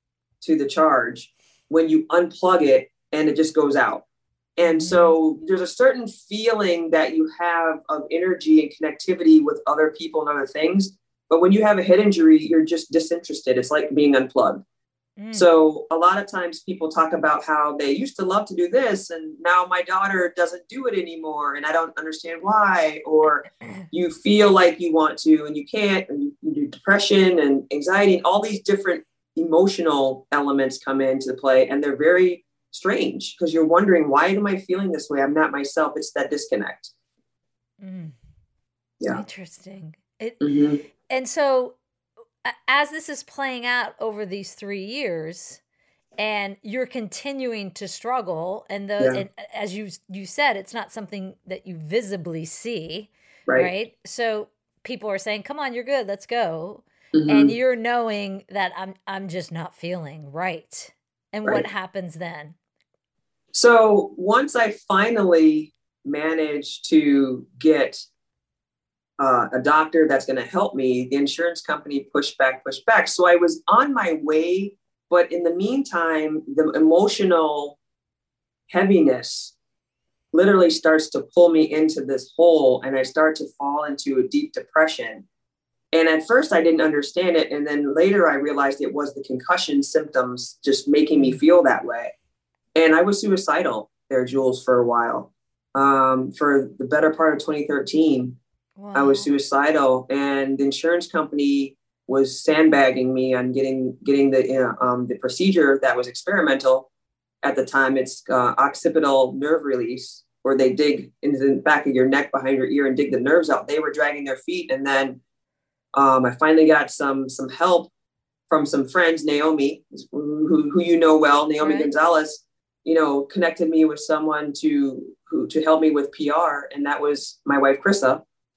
to the charge, when you unplug it and it just goes out. And so mm-hmm. there's a certain feeling that you have of energy and connectivity with other people and other things but when you have a head injury, you're just disinterested. It's like being unplugged. Mm. So a lot of times people talk about how they used to love to do this and now my daughter doesn't do it anymore and I don't understand why or you feel like you want to and you can't and you do depression and anxiety and all these different emotional elements come into play and they're very strange because you're wondering why am I feeling this way? I'm not myself. It's that disconnect. Mm. Yeah. Interesting. It mm-hmm and so as this is playing out over these three years and you're continuing to struggle and yeah. and as you you said it's not something that you visibly see right, right? so people are saying come on you're good let's go mm-hmm. and you're knowing that i'm i'm just not feeling right and right. what happens then so once i finally managed to get uh, a doctor that's going to help me. The insurance company pushed back, pushed back. So I was on my way, but in the meantime, the emotional heaviness literally starts to pull me into this hole, and I start to fall into a deep depression. And at first, I didn't understand it. And then later, I realized it was the concussion symptoms just making me feel that way. And I was suicidal there, Jules, for a while. Um, for the better part of 2013, Wow. I was suicidal, and the insurance company was sandbagging me on getting getting the know, um, the procedure that was experimental at the time. It's uh, occipital nerve release, where they dig into the back of your neck behind your ear and dig the nerves out. They were dragging their feet, and then um, I finally got some some help from some friends, Naomi, who, who you know well, Naomi right. Gonzalez. You know, connected me with someone to who to help me with PR, and that was my wife, Chryssa